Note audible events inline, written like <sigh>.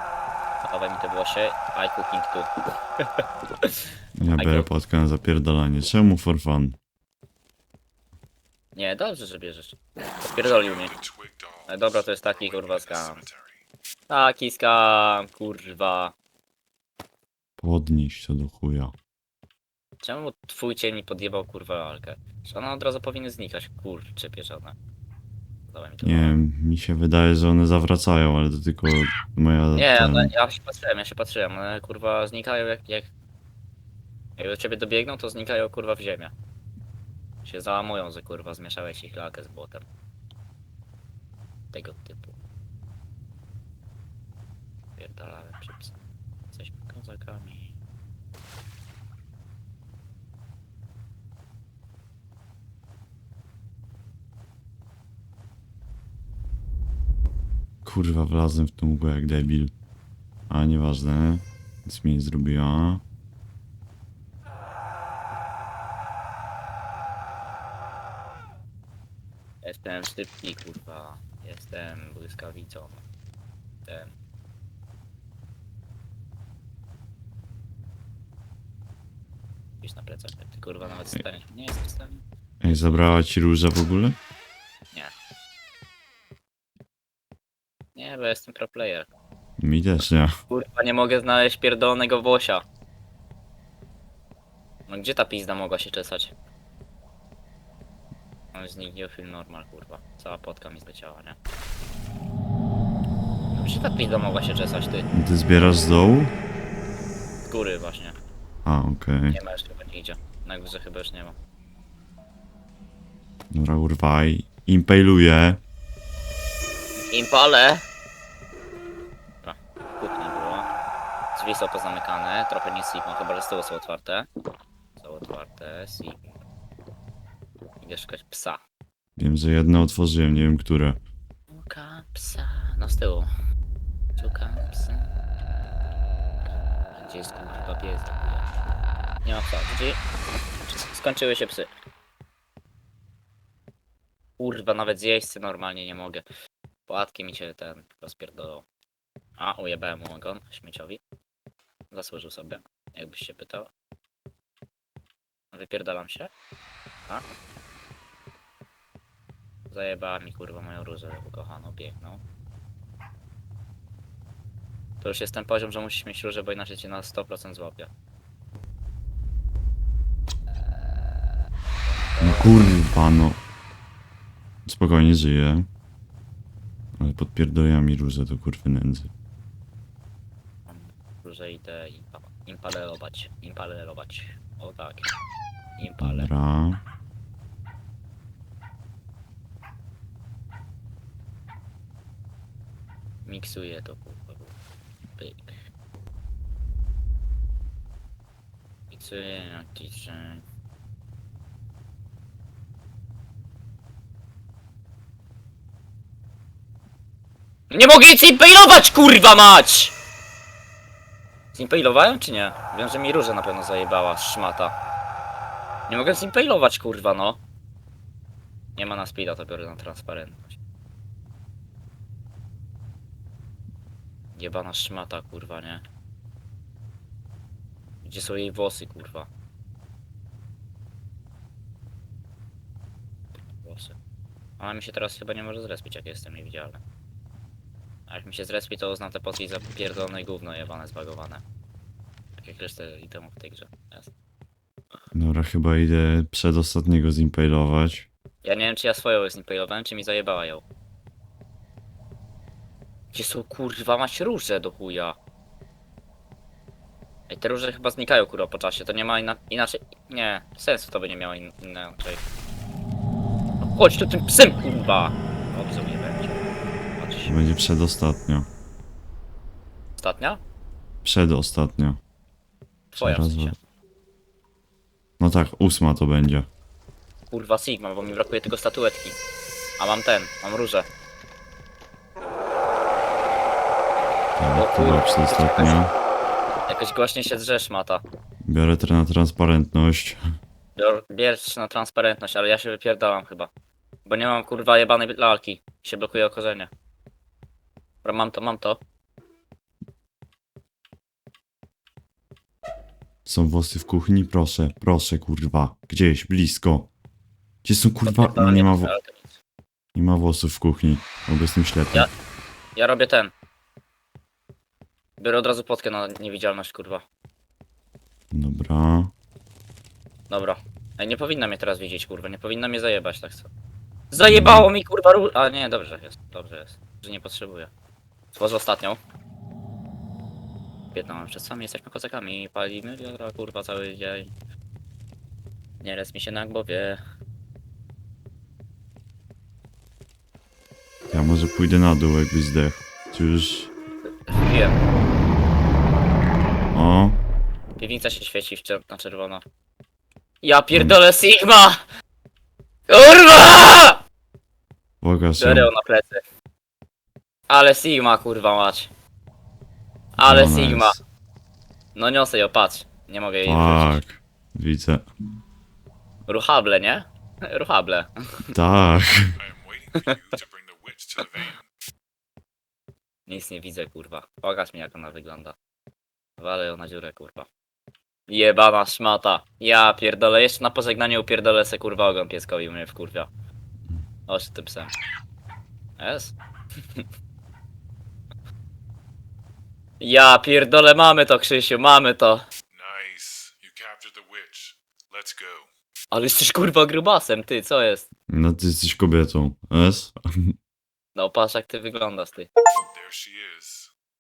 Dawaj mi te włosie. I cooking too. <laughs> Ja biorę podkę na zapierdalanie. Czemu for fun? Nie, dobrze, że bierzesz. Spierdolił mnie. Ale dobra, to jest taki kurwa skam. Taki skam, kurwa. Podnieść to do chuja. Czemu twój cień mi podjebał kurwa lalkę? Że one od razu powinny znikać, kurcze pieczone. Mi to. Nie wiem, mi się wydaje, że one zawracają, ale to tylko moja... Nie, ten- ale ja się patrzyłem, ja się patrzyłem, one kurwa znikają jak, jak... Jak do ciebie dobiegną, to znikają kurwa w ziemię. Się załamują, że kurwa zmieszałeś ich lalkę z błotem. Tego typu. Pierdalałem chips. Jesteśmy kozakami. Kurwa, wlazłem w tą mgłę jak debil. A nieważne. Nic mi nie zrobiła. Jestem szybki kurwa. Jestem błyskawicą. Ten. Gdzieś na plecach, ty kurwa nawet stanie. Nie jestem w stanie. Ej, zabrała ci róża w ogóle? Nie, bo jestem pro player. Mi też nie. Kurwa, nie mogę znaleźć pierdolonego włosia. No gdzie ta pizda mogła się czesać? On z nich nie film normal, kurwa. Cała potka mi zleciała, nie? No gdzie ta pizda mogła się czesać, ty? Ty zbierasz z dołu? Z góry właśnie. A, okej. Nie ma jeszcze nigdzie. Na górze chyba już nie ma. Dobra, urwaj. Impejluję. Impale! Dobra, kuchni było. Drzwi są pozamykane, trochę nie Sigma, chyba że z tyłu są otwarte. Są otwarte, Sigma. Idę szukać psa. Wiem, że jedno otworzyłem, nie wiem które. Szukam psa. No z tyłu. Szukam psa. Gdzie jest kurwa pies? Nie ma psa. Gdzie? Skończyły się psy. Kurwa, nawet zjeść normalnie nie mogę. Płatki mi się ten rozpierdolą. A, ujebałem mu śmieciowi. Zasłużył sobie, jakbyś się pytał. Wypierdalam się. A? Zajebała mi kurwa moją różę ukochaną, piękną. To już jest ten poziom, że musisz mieć różę, bo inaczej cię na 100% złapie. No kurwa no. Spokojnie żyję. Ale podpierdolę mi różę do kurwy nędzy. Że idę impa impalerować, impalerować. O tak. Impale. Dobra. Miksuję to kurwa. Pyk. Miksuję jakiś... Nie mogę nic impailować, kurwa mać! Zimpailowałem czy nie? Wiem, że mi róża na pewno zajebała, szmata. Nie mogę zimpailować, kurwa, no. Nie ma na speeda, to biorę na transparentność. Jebana szmata, kurwa, nie? Gdzie są jej włosy, kurwa? Włosy. Ona mi się teraz chyba nie może zrespić, jak jestem niewidzialny. A jak mi się zrespi, to znam te potki za pierdolone gówno jebane, zbagowane. Tak jak resztę itemów w tej grze. Jest. Dobra, chyba idę przedostatniego zimpailować. Ja nie wiem, czy ja swoją znimpejowałem, czy mi zajebała ją. Gdzie są kurwa mać róże do chuja? Ej, te róże chyba znikają kurwa po czasie, to nie ma inna, inaczej... Nie, sensu to by nie miało in, inaczej. No chodź tu tym psem kurwa! Dobrze mnie będzie. Przedostatnio. Ostatnia? Przedostatnio. Twoja w sensie. No tak, ósma to będzie. Kurwa Sigma, bo mi brakuje tylko statuetki. A mam ten, mam róże. Dobra, O chyba kurwa, przedostatnia. Jakoś głośniej się drzesz, mata. Biorę teraz na transparentność. Bior- Bierz na transparentność, ale ja się wypierdalam chyba. Bo nie mam kurwa jebanej lalki. Się blokuje o korzenie. Dobra, mam to, mam to. Są włosy w kuchni? Proszę, proszę, kurwa. Gdzieś, blisko. Gdzie są kurwa? No nie ma, wo- Ale to nic. nie ma włosów w kuchni. Bo jestem ślepy. Ja- Ja robię ten. Biorę od razu potkę na niewidzialność, kurwa. Dobra. Dobra. Ej, nie powinna mnie teraz widzieć, kurwa. Nie powinna mnie zajebać, tak co. Zajebało mi, kurwa, ró... A nie, dobrze jest, dobrze jest. Że nie potrzebuję. Stworzę ostatnią. Piętnąłem przed sami, jesteśmy kozakami. Palimy wiadra, kurwa, cały dzień. Nie lec mi się na głowie. Ja może pójdę na dół, jakbyś zdechł. Czy już... Wiem. O, Piwnica się świeci w czer- na czerwono. Ja pierdolę Sigma! Kurwa! pokaż ją. Biorę ją na plecy. Ale Sigma, kurwa mać. Ale Ona Sigma. jest- No niosę ją, patrz. Nie mogę jej wrócić. Tak. Widzę. Ruchable, nie? Ruchable. Tak. I am waiting for you to bring the witch to the van. Nic nie widzę, kurwa. Pokaż mi jak ona wygląda. Walę ją na dziurę, kurwa. Jebana szmata. Ja pierdolę. Jeszcze na pożegnanie upierdolę se kurwa ogon pieskowi mnie wkurwia. Oż tym psem. Jest? <laughs> Ja pierdolę, mamy to Krzysiu, mamy to. Nice. You captured the witch. Let's go. Ale jesteś kurwa grubasem, ty, co jest? No ty jesteś kobietą. Es? No patrz jak ty wyglądasz, ty. There she is.